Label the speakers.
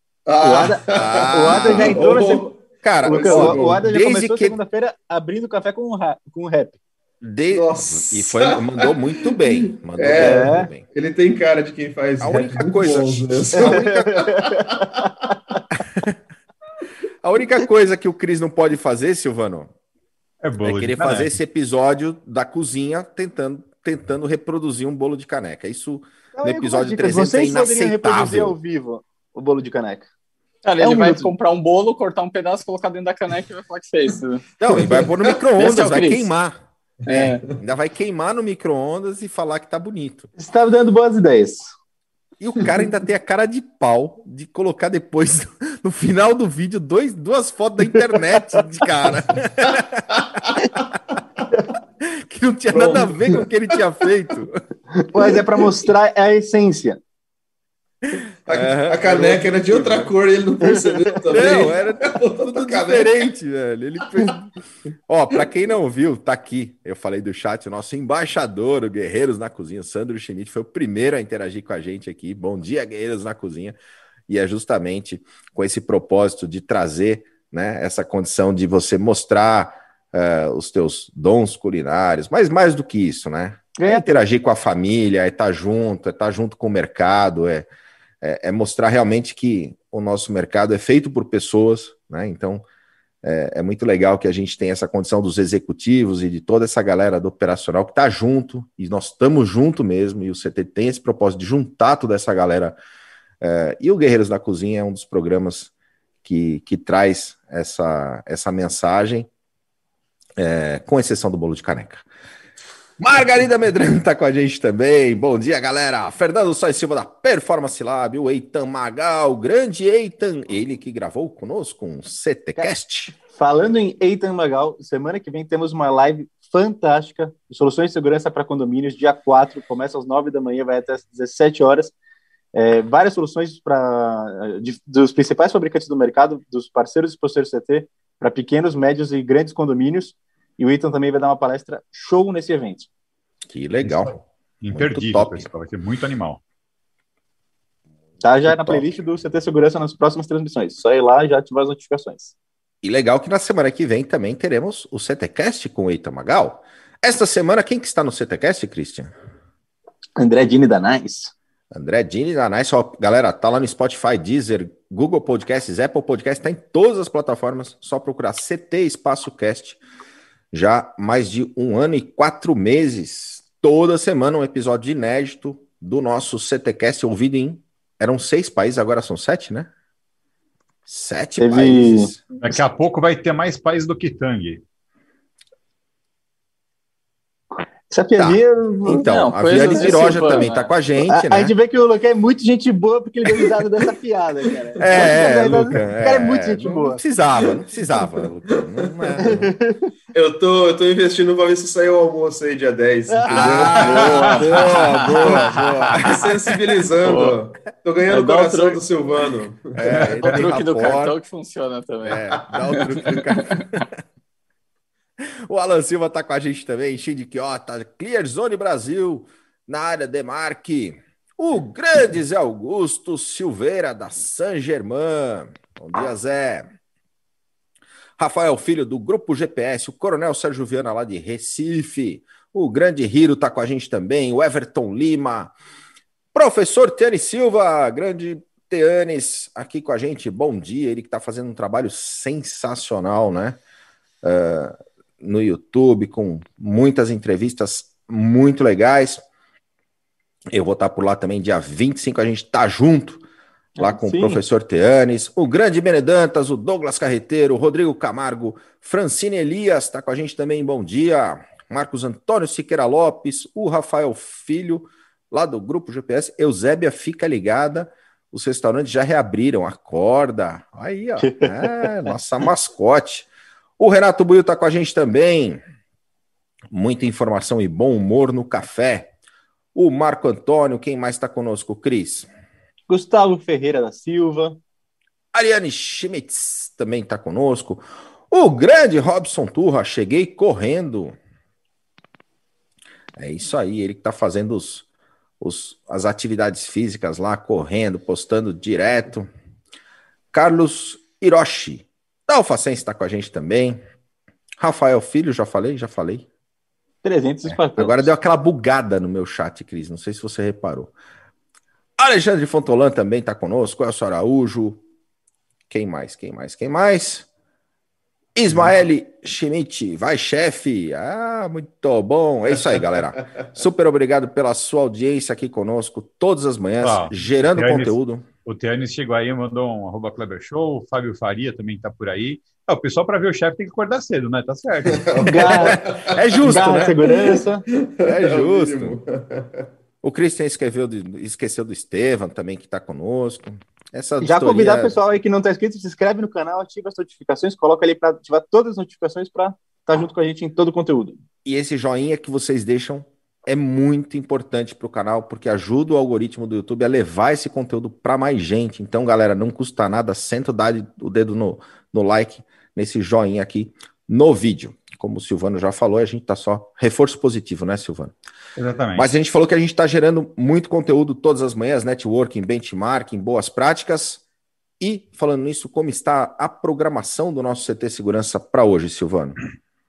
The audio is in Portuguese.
Speaker 1: o Ada,
Speaker 2: Ah,
Speaker 1: o Ada já entrou na segunda.
Speaker 2: Cara,
Speaker 1: Luca, o, o Ada já
Speaker 2: desde
Speaker 1: começou
Speaker 2: que-
Speaker 1: segunda-feira abrindo café com, um com um rap.
Speaker 2: de-
Speaker 3: Nossa.
Speaker 2: e foi, mandou muito bem. Mandou
Speaker 3: É.
Speaker 2: muito bem.
Speaker 3: Ele tem cara de quem faz
Speaker 2: A
Speaker 3: rap
Speaker 2: única coisa-
Speaker 3: bons mesmo.
Speaker 2: A única... A única coisa que o Cris não pode fazer, Silvano,
Speaker 4: É bolo
Speaker 2: é querer
Speaker 4: caneca.
Speaker 2: fazer esse episódio da cozinha tentando, tentando reproduzir um bolo de caneca. Isso
Speaker 1: Então,
Speaker 2: No episódio
Speaker 1: algumas dicas.
Speaker 2: 300 é
Speaker 1: Vocês reproduzir
Speaker 2: inaceitável.
Speaker 1: ao vivo o bolo de caneca.
Speaker 5: Cara,
Speaker 1: É
Speaker 5: ele
Speaker 1: um
Speaker 5: vai
Speaker 1: minuto.
Speaker 5: comprar um bolo, cortar um pedaço, colocar dentro da caneca e vai falar que fez.
Speaker 2: Não, e vai pôr no
Speaker 5: é
Speaker 2: micro-ondas,
Speaker 5: o
Speaker 2: vai queimar.
Speaker 5: É.
Speaker 2: Ainda vai queimar no micro-ondas e falar que tá bonito.
Speaker 1: Você estava dando boas ideias.
Speaker 2: E o cara ainda tem a cara de pau de colocar depois, no final do vídeo, dois, duas fotos da internet de cara. que não tinha nada a ver com o que ele tinha feito.
Speaker 1: Mas é para mostrar a essência.
Speaker 3: A,
Speaker 2: Aham.
Speaker 3: a caneca era de outra cor e ele não percebeu também.
Speaker 2: Não, era tudo
Speaker 3: Outra caneca.
Speaker 2: diferente, velho. Ele Ó, pra quem não viu, tá aqui. Eu falei do chat, o nosso embaixador, o Guerreiros na Cozinha, Sandro Schmidt, foi o primeiro a interagir com a gente aqui. Bom dia, Guerreiros na Cozinha. E é justamente com esse propósito de trazer né, essa condição de você mostrar eh, os teus dons culinários, mas mais do que isso, né? É
Speaker 1: É.
Speaker 2: interagir com a família, é estar junto, é estar junto com o mercado, é, é, é mostrar realmente que o nosso mercado é feito por pessoas, né? Então é, é muito legal que a gente tenha essa condição dos executivos e de toda essa galera do operacional que está junto, e nós estamos junto mesmo, e o CT tem esse propósito de juntar toda essa galera. é, e o Guerreiros da Cozinha é um dos programas que, que traz essa, essa mensagem, é, com exceção do bolo de caneca. Margarida Medrano está com a gente também. Bom dia, galera. Fernando Sois Silva da Performance Lab, o Eitan Magal, grande Eitan, ele que gravou conosco um CTcast.
Speaker 1: Falando em Eitan Magal, semana que vem temos uma live fantástica soluções de segurança para condomínios, dia 4, começa às 9 da manhã, vai até às 17 horas. É, várias soluções para dos principais fabricantes do mercado, dos parceiros e parceiros CT, para pequenos, médios e grandes condomínios. E o Eitan também vai dar uma palestra show nesse evento.
Speaker 2: Que legal.
Speaker 4: Imperdível,
Speaker 2: top.
Speaker 4: pessoal. Vai ser muito animal.
Speaker 1: Tá já na
Speaker 2: Top.
Speaker 1: playlist do CT Segurança nas próximas transmissões. Só ir lá e já ativar as notificações.
Speaker 2: E legal que na semana que vem também teremos o CTcast com o Eitan Magal. Esta semana, quem que está no CTcast, Christian?
Speaker 1: André Dini da Nice.
Speaker 2: André Dini da Nice. Ó, galera, tá lá no Spotify, Deezer, Google Podcasts, Apple Podcasts, tá em todas as plataformas. Só procurar CT Espaço Cast. Já mais de um ano e quatro meses. Toda semana um episódio inédito do nosso CTcast ouvido em. Eram seis países, agora são sete, né? Sete
Speaker 1: Teve-
Speaker 2: países.
Speaker 4: Daqui a pouco vai ter mais país do que Tang.
Speaker 1: Essa piadinha.
Speaker 2: Então,
Speaker 5: Não,
Speaker 2: a Viane
Speaker 5: Silvana.
Speaker 2: também tá com a gente,
Speaker 1: A, a
Speaker 2: né?
Speaker 1: gente vê que o Luca é muito gente boa porque ele deu risada dessa piada, cara.
Speaker 2: É, é,
Speaker 1: o
Speaker 2: Luca.
Speaker 1: cara é muito gente
Speaker 2: não,
Speaker 1: boa.
Speaker 2: Não precisava, não precisava, Luca. Não é-
Speaker 3: Eu tô, eu tô investindo pra ver se sai o almoço aí dia 10. entendeu?
Speaker 2: Ah, boa, boa, boa.
Speaker 3: Tá sensibilizando. Tô ganhando
Speaker 5: É,
Speaker 3: o
Speaker 5: o
Speaker 3: coração do Silvano.
Speaker 2: É,
Speaker 5: O truque do cartão que funciona também.
Speaker 2: É, dá o truque do cartão. O Alan Silva tá com a gente também, Shindy Quiota, Clear Zone Brasil, na área Demarque. O grande Zé Augusto Silveira, da San Germain. Bom dia, Zé. Rafael Filho, do Grupo GPS, o Coronel Sérgio Viana, lá de Recife. O grande Hiro tá com a gente também, o Everton Lima. Professor Tiane Silva, grande Teanes, aqui com a gente. Bom dia, ele que está fazendo um trabalho sensacional, né? Ah, no YouTube, com muitas entrevistas muito legais. Eu vou estar por lá também, dia 25, a gente tá junto, lá com
Speaker 1: Sim.
Speaker 2: o professor Teanes, o grande Benedantas, o Douglas Carreteiro, o Rodrigo Camargo, Francine Elias, está com a gente também, bom dia. Marcos Antônio Siqueira Lopes, o Rafael Filho, lá do Grupo GPS, Eusébia fica ligada, os restaurantes já reabriram, acorda. Aí, ó, é, nossa mascote. O Renato Buio está com a gente também. Muita informação e bom humor no café. O Marco Antônio, quem mais está conosco, Cris?
Speaker 1: Gustavo Ferreira da Silva.
Speaker 2: Ariane Schmitz também está conosco. O grande Robson Turra, cheguei correndo. É isso aí, ele que está fazendo os, os- as atividades físicas lá, correndo, postando direto. Carlos Hiroshi, da Alfacense está com a gente também. Rafael Filho, já falei? Já falei.
Speaker 1: 300 espartanos.
Speaker 2: É, Agora deu aquela bugada no meu chat, Cris. Não sei se você reparou. Alexandre Fontolan também está conosco. Elcio Araújo. Quem mais? Quem mais? Quem mais? Ismael Schmidt. Vai, chefe. Ah, muito bom. É isso aí, galera. Super obrigado pela sua audiência aqui conosco todas as manhãs,
Speaker 4: Ah,
Speaker 2: gerando
Speaker 4: aí,
Speaker 2: conteúdo.
Speaker 4: O Teanis chegou aí, mandou um arroba Kleber Show, o Fábio Faria também tá por aí. Ah, o pessoal, para ver o chefe, tem que acordar cedo, né? Tá certo.
Speaker 2: É justo,
Speaker 1: garra,
Speaker 2: né?
Speaker 1: segurança.
Speaker 2: É
Speaker 3: o
Speaker 2: justo. O Christian escreveu de- esqueceu do Estevam também, que está conosco. Essa
Speaker 1: Já convidar o pessoal aí que não está inscrito, se inscreve no canal, ativa as notificações, coloca ali para ativar todas as notificações para estar junto com a gente em todo o conteúdo.
Speaker 2: E esse joinha que vocês deixam é muito importante para o canal, porque ajuda o algoritmo do YouTube a levar esse conteúdo para mais gente. Então, galera, não custa nada, senta o dedo no, no like, nesse joinha aqui no vídeo. Como o Silvano já falou, a gente está só reforço positivo, né, Silvano?
Speaker 4: Exatamente.
Speaker 2: Mas a gente falou que a gente está gerando muito conteúdo todas as manhãs, networking, benchmarking, boas práticas. E, falando nisso, como está a programação do nosso CT Segurança para hoje, Silvano?